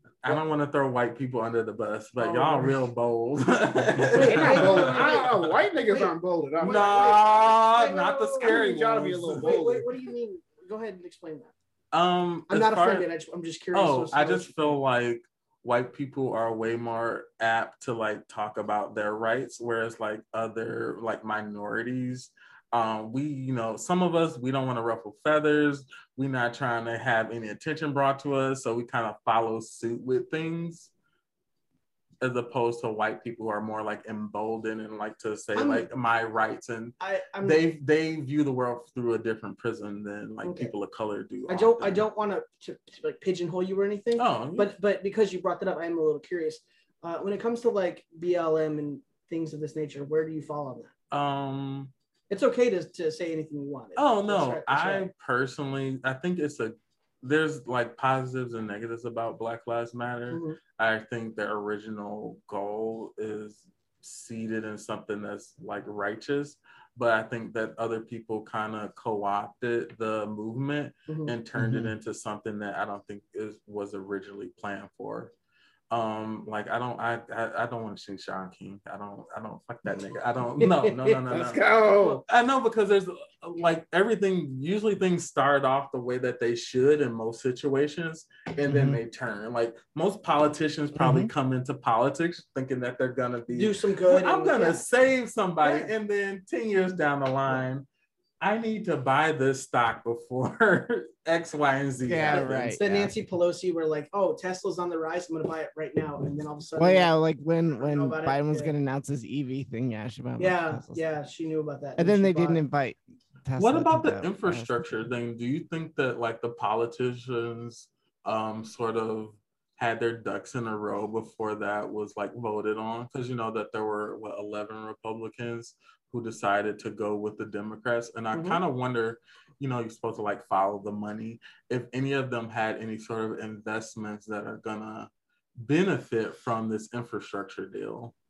I don't want to throw white people under the bus, but Oh, y'all Lord. real bold. They're not bold. no, I don't know. White niggas aren't bold. I'm like, not the I scary need y'all to be a little ones. bold. Wait, wait, what do you mean? Go ahead and explain that. Um, I'm as not far- offended. I just, I'm just curious. Oh, as to I what just you- feel like white people are way more apt to like talk about their rights, whereas like other like minorities, um, we you know some of us we don't want to ruffle feathers. We're not trying to have any attention brought to us, so we kind of follow suit with things. As opposed to white people who are more like emboldened and like to say I'm- like my rights, and I, I'm they they view the world through a different prism than like Okay. people of color do. I don't I often. don't want to like pigeonhole you or anything. Oh, but but but because you brought that up, I am a little curious. Uh, when it comes to like BLM and things of this nature, where do you fall on that? um, It's okay to, to say anything you want. Oh That's no, right, that's I right. personally, I think it's a there's like positives and negatives about Black Lives Matter. Mhm. I think the original goal is seated in something that's like righteous, but I think that other people kind of co-opted the movement Mm-hmm. Mhm. and turned it Mhm. into something that I don't think is was originally planned for. Um, like I don't, I, I, I don't want to see Sean King. I don't, I don't fuck that nigga. I don't. No, no, no, no, Let's no. go. I know because there's like everything. Usually, things start off the way that they should in most situations, and then Mhm. Mm-hmm. they turn. Like most politicians probably come into politics thinking that they're gonna be, do some good. I'm and- gonna yeah. save somebody, Yeah. and then ten years down the line, I need to buy this stock before X, Y, and Z. Yeah, happens. right. It's the yeah. Nancy Pelosi where like, oh, Tesla's on the rise. I'm gonna buy it right now, and then all of a sudden, Well, yeah, like when when know about it, Biden was yeah. gonna announce his EV thing, yeah, she bought a bunch of yeah, Teslas. yeah, she knew about that. And then she they bought didn't it. invite. Tesla what to uh, about the that- infrastructure thing? Do you think that like the politicians um sort of had their ducks in a row before that was like voted on? Because you know that there were what eleven Republicans who decided to go with the Democrats, and I Mm-hmm. Mhm. kind of wonder, you know, you're supposed to like follow the money. If any of them had any sort of investments that are gonna benefit from this infrastructure deal,